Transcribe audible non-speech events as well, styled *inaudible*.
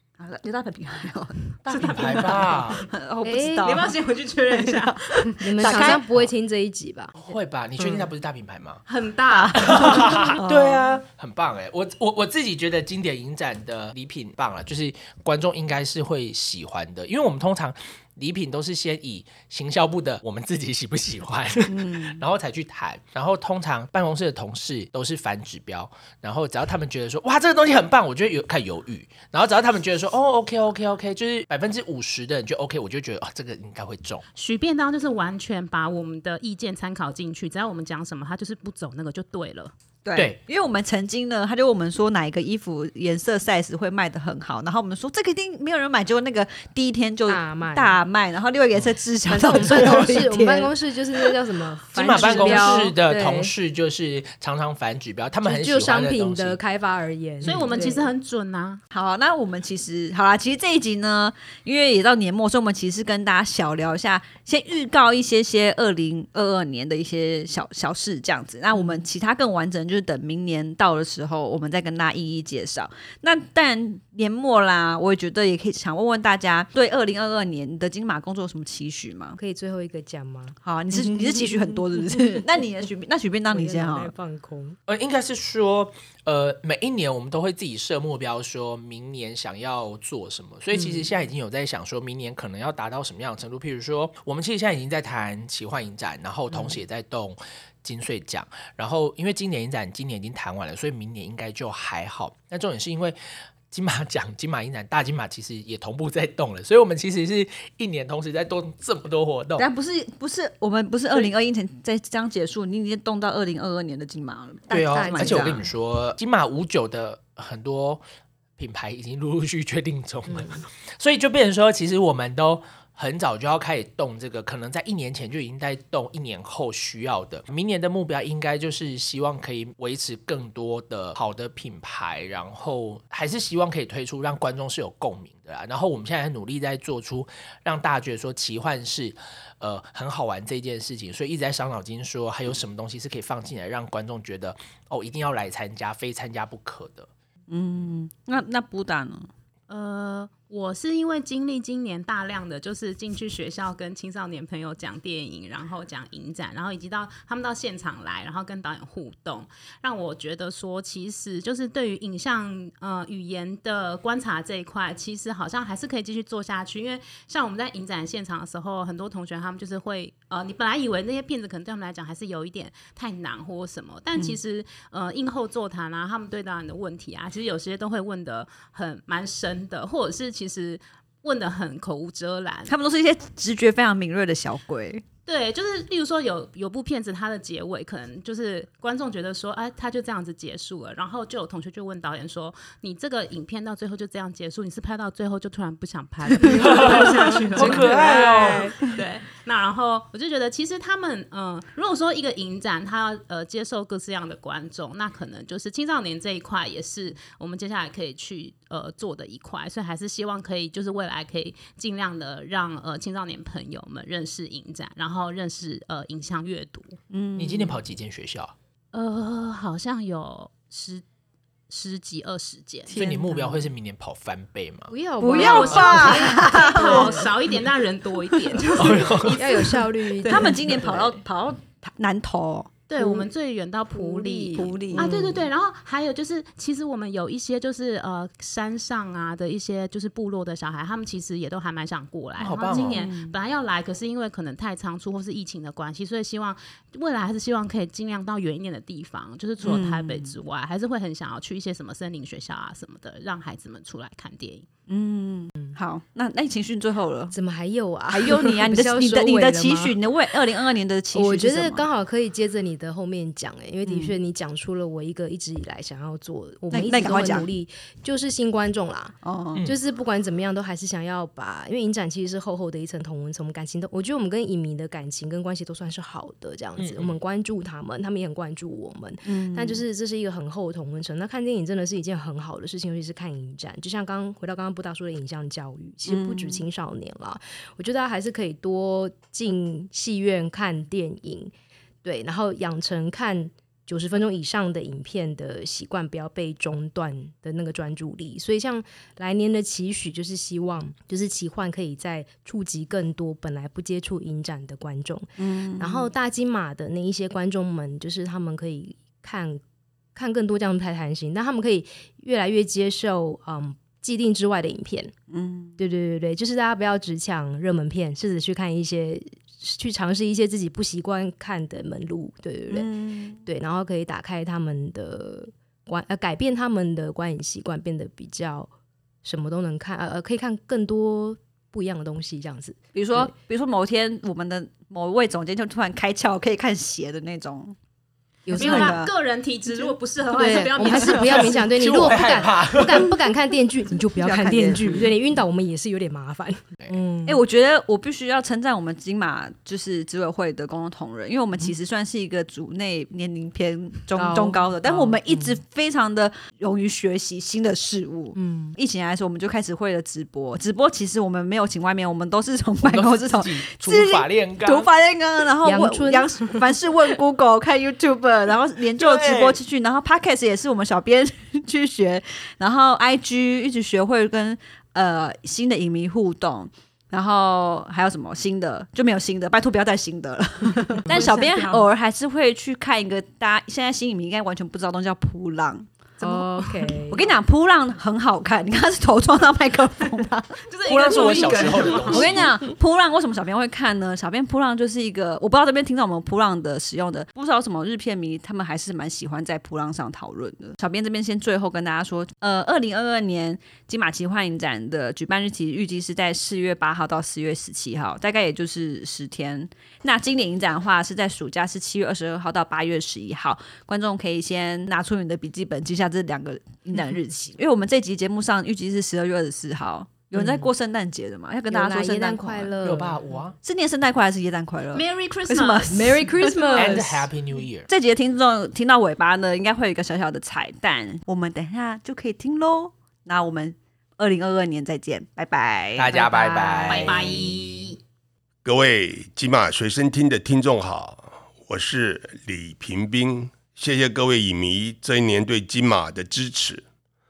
啊，刘大本品牌哦，大品牌吧？我不知道你要不要先回去确认一 *laughs* 下？你们打厂开商不会听这一集吧？会吧？你确定它不是大品牌吗？嗯 *laughs* 很大， *laughs* 对啊，很棒哎！我我我自己觉得经典影展的礼品棒了，就是观众应该是会喜欢的，因为我们通常礼品都是先以行销部的我们自己喜不喜欢，嗯 *laughs* 然后才去谈。然后通常办公室的同事都是反指标，然后只要他们觉得说哇这个东西很棒，我就会有开始犹豫。然后只要他们觉得说哦 OK OK OK，就是百分之五十的人就 OK，我就觉得哦这个应该会中。许便当就是完全把我们的意见参考进去，只要我们讲什么，他就是不走那个就对了。对，对因为我们曾经呢，他就问我们说哪一个衣服颜色 size 会卖的很好，然后我们说这个一定没有人买，结果那个第一天就呃大卖大卖，然后另外一个颜色滞销反正到我们办最后公一室，我们办天。公室就是那叫什么 *laughs* 金反马办公室的指标同事就是常常反指标，他们对很喜就欢商的品东西。的开发而言，所以我们对其实很准啊，好，那我们其实好啦，其实这一集呢，因为也到年末，所以我们其实跟大家小聊一下，先预告一些些二零二二年的一些小小事这样子。那我们其他更完整，就是等明年到的时候，我们再跟大家一一介绍。那但年末啦，我也觉得也可以想问问大家，对二零二二年的金马工作有什么期许吗？可以最后一个讲吗？好，你是你是期许很多是不是？ *laughs* 那你的许那许便当你先我好就脑了袋。放空，呃，应该是说，呃，每一年我们都会自己设目标，说明年想要做什么。所以嗯其实现在已经有在想，说明年可能要达到什么样的程度。譬如说，我们其实现在已经在谈奇幻影展，然后同嗯时也在动金穗奖。然后因为今年影展今年已经谈完了，所以明年应该就还好。但重点是因为。 *laughs* 金马奖、金马影展、大金马其实也同步在动了，所以我们其实是一年同时在动这么多活动。但不是不是，我们不是二零二一年才这样结束，你已经动到二零二二年的金马了。对哦大金，马而且我奖跟你们说，金马五九的很多品牌已经陆陆续续确定中了，所以就变成说，其实我们都很早就要开始动这个，可能在一年前就已经在动，一年后需要的。明年的目标应该就是希望可以维持更多的好的品牌，然后还是希望可以推出让观众是有共鸣的啊啦。然后我们现在很努力在做出让大家觉得说奇幻是呃很好玩这件事情，所以一直在伤脑筋说还有什么东西是可以放进来让观众觉得哦一定要来参加，非参加不可的。那那布达呢？呃，我是因为经历今年大量的就是进去学校跟青少年朋友讲电影，然后讲影展，然后以及到他们到现场来，然后跟导演互动，让我觉得说，其实就是对于影像呃语言的观察这一块，其实好像还是可以继续做下去。因为像我们在影展现场的时候，很多同学他们就是会呃，你本来以为那些片子可能对他们来讲还是有一点太难或什么，但其实、呃映后座谈啊，他们对导演的问题啊，其实有些都会问的很蛮深的，或者是其实。问的很口无遮拦，他们都是一些直觉非常敏锐的小鬼。对，就是例如说有有部片子，它的结尾可能就是观众觉得说，哎、它就这样子结束了，然后就有同学就问导演说，你这个影片到最后就这样结束，你是拍到最后就突然不想拍了，不拍不下去了， *laughs* 好可爱哦。对，那然后我就觉得，其实他们，嗯、如果说一个影展，它呃接受各式各样的观众，那可能就是青少年这一块也是我们接下来可以去呃做的一块，所以还是希望可以，就是未来可以尽量的让呃青少年朋友们认识影展，然后认识呃影像阅读。你今年跑几间学校啊？呃，好像有十十几二十件，所以你目标会是明年跑翻倍吗？不要不吧要我希望可以跑少一点，但人多一点，就是要有效率一点。他们今年跑到跑到南投，对我们最远到普里，普里啊，对对对，然后还有就是，其实我们有一些就是呃山上啊的一些就是部落的小孩，他们其实也都还蛮想过来。哦好然后棒哦今年本来要来，可是因为可能太仓促或是疫情的关系，所以希望未来还是希望可以尽量到远一点的地方，就是除了台北之外，还是会很想要去一些什么森林学校啊什么的，让孩子们出来看电影。好，那那你情绪最后了，怎么还有啊？ *laughs* 还有你啊，你 *laughs* 不是的 *laughs* 要你的收你尾的了期吗许，你的未二零二二年的期许是什么，嗯我觉得刚好可以接着你的后面讲哎、因为的确你讲出了我一个一直以来想要做，我那们一那你赶直都快很讲努力，就是新观众啦。哦，就是不管怎么样，都还是想要把，因为影展其实是厚厚的一层同文层，我们感情都，我觉得我们跟影迷的感情跟关系都算是好的这样子，嗯嗯我们关注他们，他们也很关注我们，但就是这是一个很厚的同文层。那看电影真的是一件很好的事情，尤其是看影展，就像刚刚回到刚刚布达说的影像教教育，其实不止青少年啦，我觉得大家还是可以多进戏院看电影，对，然后养成看。九十分钟以上的影片的习惯，不要被中断的那个专注力。所以，像来年的期许，就是希望，就是奇幻可以再触及更多本来不接触影展的观众。嗯，然后大金马的那一些观众们，就是他们可以看看更多这样太贪心，但他们可以越来越接受嗯既定之外的影片。嗯，对对对对，就是大家不要只抢热门片，试着去看一些。去尝试一些自己不习惯看的门路，对对嗯对，嗯对，然后可以打开他们的观呃，改变他们的观影习惯，变得比较什么都能看，呃呃，可以看更多不一样的东西，这样子。比如说，比如说某天我们的某位总监就突然开窍，可以看鞋的那种，有没这有个啦，个人体质如果不适合的话，还是对不要，我们还勉是强。不要勉 *laughs* 强。对你，其实如果我不会害敢怕。不敢不敢看电锯，你就不要不要看看电电锯。对你晕倒，我们也是有点麻烦。嗯哎、，我觉得我必须要称赞我们金马就是执委会的公众同仁，因为我们其实算是一个组内年龄偏中、高中嗯高的，但高我们一直非常的勇于学习新的事物。嗯，疫情来说，我们就开始会了直播。直播其实我们没有请外面，我们都是从办公室从自己土自己法炼钢，读法炼钢，然后阳问春杨凡是问 *laughs* Google 看 YouTube，然后研究直播去去，然后 Podcast 也是我们小编去学，然后 IG 一直学会跟呃新的影迷互动。然后还有什么新的就没有新的，拜托不要再新的了。 *laughs* 但小编偶尔还是会去看一个大家现在新影迷应该完全不知道的东西叫扑浪。哦 OK，我跟你讲，扑浪很好看，你看它是头撞到麦克风吧？就是一不个然是我注意小时候的梗东我西。跟你讲，扑浪为什么小编会看呢？小编扑浪就是一个，我不知道这边听到我们扑浪的使用的，不知道什么日片迷，他们还是蛮喜欢在扑浪上讨论的。小编这边先最后跟大家说，呃，二零二二年金马奇幻影展的举办日期预计是在四月八号到四月十七号，大概也就是十天。那今年影展的话是在暑假，是七月二十二号到八月十一号，观众可以先拿出你的笔记本记下这两个影展日期，因为我们这集节目上预计是十二月二十四号。有人在过圣诞节的嘛？要跟大家说圣圣诞诞快快乐。乐，没有吧？我啊是念圣诞快乐还是耶诞快乐？ Merry 为什么 Christmas， ？Merry ，and Christmas， Happy New *laughs* Year。这集的听众听到尾巴呢，应该会有一个小小的彩蛋，我们等一下就可以听喽。那我们二零二二年再见，拜拜，大家拜拜，拜拜。各位金马随身听的听众好，我是李平斌，谢谢各位影迷这一年对金马的支持。